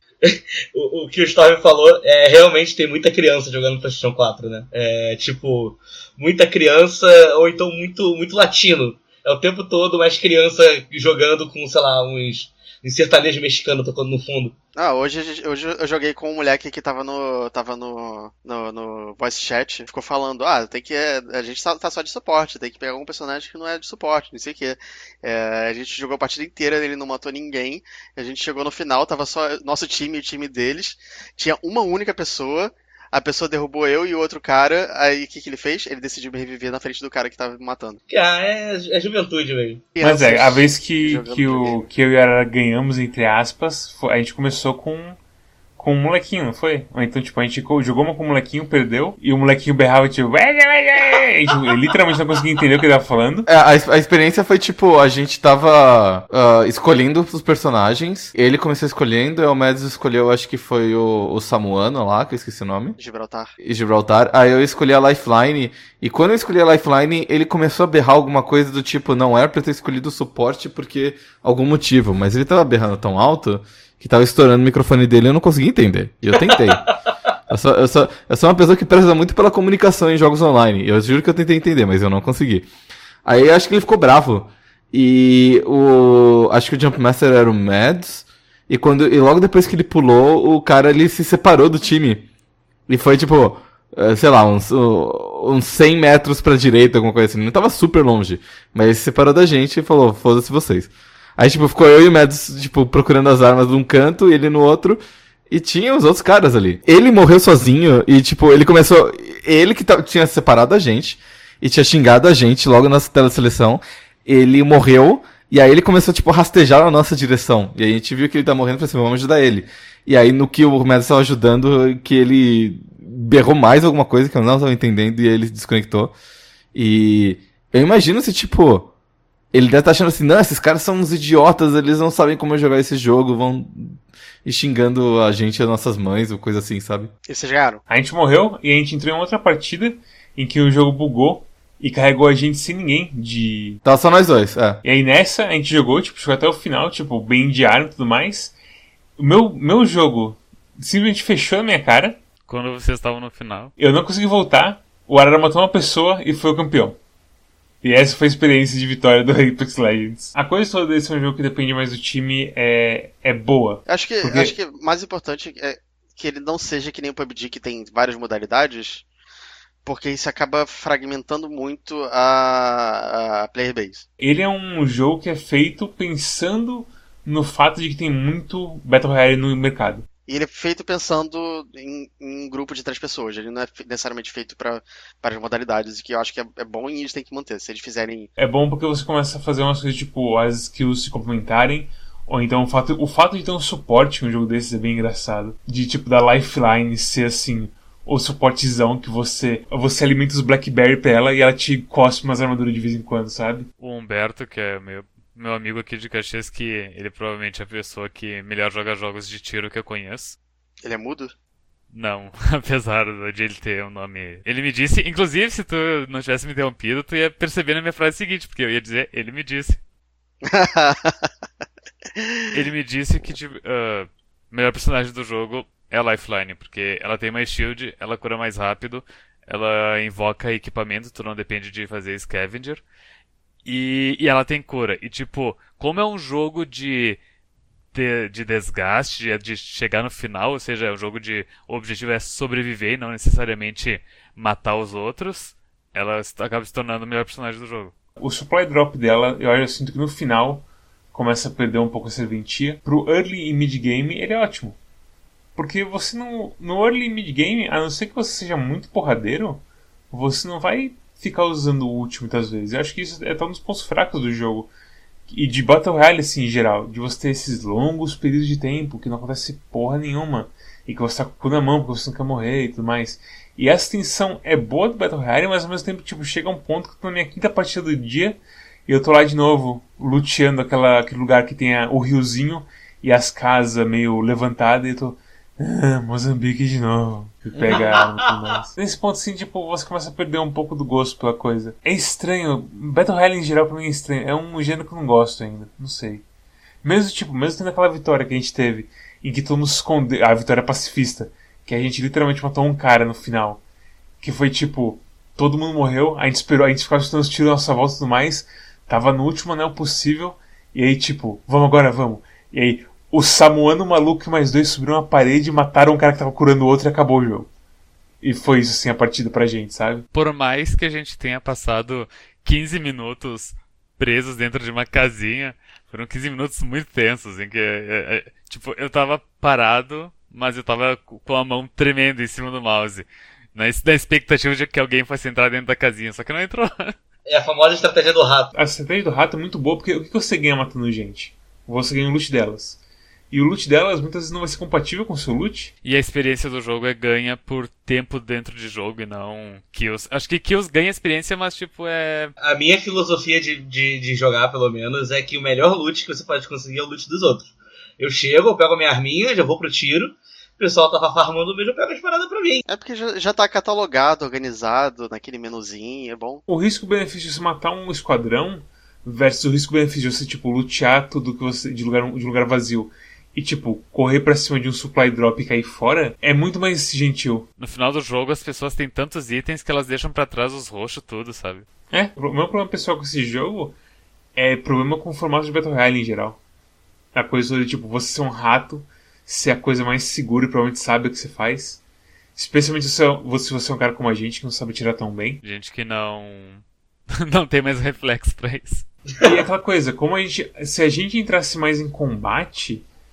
o, o, que o Storm falou é realmente tem muita criança jogando PlayStation 4, né? É tipo, muita criança, ou então muito, muito latino. É o tempo todo mais criança jogando com, sei lá, uns em sertanejo mexicano tocando no fundo. Ah, hoje, hoje eu joguei com um moleque que tava no. tava no. no, no voice chat, ficou falando, ah, tem que. A gente tá, tá, só de suporte, tem que pegar um personagem que não é de suporte, não sei o que. É, a gente jogou a partida inteira, ele não matou ninguém. A gente chegou no final, tava só nosso time e o time deles. Tinha uma única pessoa a pessoa derrubou eu e o outro cara, aí o que, que ele fez? Ele decidiu me reviver na frente do cara que tava me matando. Ah, é, é juventude, velho. Mas é, a vez que, que, o, que eu e a Arara ganhamos, entre aspas, a gente começou com com um molequinho, não foi? Ou então, tipo, a gente jogou uma com o molequinho, perdeu, e o molequinho berrava, tipo, eu literalmente não conseguia entender o que ele tava falando. É, a, a, experiência foi, tipo, a gente tava uh, escolhendo os personagens, ele começou escolhendo, e o Mads escolheu, acho que foi o, o Samuano lá, que eu esqueci o nome. Gibraltar. E Gibraltar. Aí eu escolhi a Lifeline, e quando eu escolhi a Lifeline, ele começou a berrar alguma coisa do tipo, não era pra eu ter escolhido o suporte porque algum motivo, mas ele tava berrando tão alto que tava estourando o microfone dele e eu não conseguia entender. E eu tentei. eu, sou, eu, sou, eu sou uma pessoa que preza muito pela comunicação em jogos online. Eu juro que eu tentei entender, mas eu não consegui. Aí acho que ele ficou bravo. E o. Acho que o Jumpmaster era o Mads. E, quando, e logo depois que ele pulou, o cara ele se separou do time. E foi tipo, eh, sei lá, uns, uns 100 metros pra direita, alguma coisa assim. Não tava super longe. Mas ele se separou da gente e falou: foda-se vocês. Aí, tipo, ficou eu e o Mads, tipo, procurando as armas num canto e ele no outro. E tinha os outros caras ali. Ele morreu sozinho e, tipo, ele começou. Ele que tinha separado a gente e tinha xingado a gente logo na teleseleção. Ele morreu e aí ele começou, tipo, a rastejar na nossa direção. E aí a gente viu que ele tá morrendo e falou assim, vamos ajudar ele. E aí no que o Mads estava ajudando, que ele berrou mais alguma coisa que eu não estava entendendo e ele desconectou. E eu imagino se, tipo, ele deve estar tá achando assim, não, esses caras são uns idiotas, eles não sabem como jogar esse jogo, vão e xingando a gente, as nossas mães, ou coisa assim, sabe? E vocês jogaram? A gente morreu e a gente entrou em outra partida em que o jogo bugou e carregou a gente sem ninguém de. Tava só nós dois, é. E aí nessa a gente jogou, tipo, chegou até o final, tipo, bem de arma e tudo mais. O meu, meu jogo simplesmente fechou na minha cara. Quando vocês estavam no final. Eu não consegui voltar. O Arara matou uma pessoa e foi o campeão. E essa foi a experiência de vitória do Apex Legends. A coisa toda desse é um jogo que depende mais do time é, é boa. Acho que, porque... acho que mais importante é que ele não seja que nem o PUBG que tem várias modalidades, porque isso acaba fragmentando muito a, a player base. Ele é um jogo que é feito pensando no fato de que tem muito Battle Royale no mercado. E ele é feito pensando em, em um grupo de três pessoas. Ele não é necessariamente feito para várias modalidades, que eu acho que é, é, bom e eles têm que manter. Se eles fizerem. É bom porque você começa a fazer umas coisas tipo as skills se complementarem. Ou então o fato, o fato de ter um suporte em um jogo desses é bem engraçado. De tipo da lifeline ser assim. O suportezão que você. Você alimenta os Blackberry pra ela e ela te cospe umas armaduras de vez em quando, sabe? O Humberto, que é meu meu amigo aqui de Caxias, que ele provavelmente é a pessoa que melhor joga jogos de tiro que eu conheço. Ele é mudo? Não, apesar de ele ter um nome. Ele me disse, inclusive, se tu não tivesse me interrompido, tu ia perceber na minha frase seguinte, porque eu ia dizer, ele me disse. ele me disse que tipo, uh, o melhor personagem do jogo é a Lifeline, porque ela tem mais shield, ela cura mais rápido, ela invoca equipamento, tu não depende de fazer scavenger. E, e ela tem cura. E tipo, como é um jogo de, de, de desgaste, de, chegar no final, ou seja, é um jogo de. O objetivo é sobreviver e não necessariamente matar os outros, ela acaba se tornando o melhor personagem do jogo. O supply drop dela, eu, eu sinto que no final começa a perder um pouco a serventia. Pro early e mid game, ele é ótimo. Porque você não. No early e mid game, a não ser que você seja muito porradeiro, você não vai ficar usando o ult muitas vezes. Eu acho que isso é um dos pontos fracos do jogo. E de Battle Royale, assim, em geral. De você ter esses longos períodos de tempo que não acontece porra nenhuma. E que você tá com o cu na mão porque você não quer morrer e tudo mais. E essa tensão é boa do Battle Royale, mas ao mesmo tempo, tipo, chega um ponto que eu tô na minha quinta partida do dia e eu tô lá de novo, luteando aquela, aquele lugar que tem a, o riozinho e as casas meio levantadas e eu tô. Ah, Moçambique de novo. Que pega a arma mais. Nesse ponto, assim, tipo, você começa a perder um pouco do gosto pela coisa. É estranho. Battle Royale em geral pra mim é estranho. É um gênero que eu não gosto ainda. Não sei. Mesmo, tipo, mesmo tendo aquela vitória que a gente teve em que todo mundo se esconde a vitória pacifista, que a gente literalmente matou um cara no final, que foi tipo, todo mundo morreu, a gente esperou, a gente ficava escutando os tiros à nossa volta e tudo mais, tava no último anel possível, e aí tipo, vamos agora, vamos. E aí, o Samuano maluco e mais dois subiram uma parede, mataram um cara que tava curando o outro e acabou o jogo. E foi isso assim a partida pra gente, sabe? Por mais que a gente tenha passado 15 minutos presos dentro de uma casinha, foram 15 minutos muito tensos, em que, é, é, tipo, eu tava parado, mas eu tava com a mão tremendo em cima do mouse. Na, na expectativa de que alguém fosse entrar dentro da casinha, só que não entrou. É a famosa estratégia do rato. A estratégia do rato é muito boa, porque o que você ganha matando gente? Você ganha o loot delas. E o loot delas muitas vezes não vai ser compatível com o seu loot. E a experiência do jogo é ganha por tempo dentro de jogo e não kills. Acho que kills ganha experiência, mas tipo é. A minha filosofia de, de, de jogar, pelo menos, é que o melhor loot que você pode conseguir é o loot dos outros. Eu chego, eu pego a minha arminha, já vou pro tiro. O pessoal tava farmando mesmo, eu pego as paradas pra mim. É porque já, já tá catalogado, organizado, naquele menuzinho, é bom. O risco-benefício de você matar um esquadrão versus o risco-benefício de você, tipo, lutear tudo que você, de, lugar, de lugar vazio e, tipo, correr pra cima de um supply drop e cair fora é muito mais gentil. No final do jogo, as pessoas têm tantos itens que elas deixam para trás os roxos tudo, sabe? É, o meu problema pessoal com esse jogo é problema com o formato de Battle Royale em geral. A coisa de, tipo, você ser um rato, ser a coisa mais segura e provavelmente sabe o que você faz. Especialmente se você é um cara como a gente que não sabe tirar tão bem. Gente que não. não tem mais reflexo pra isso. E aquela coisa, como a gente. Se a gente entrasse mais em combate,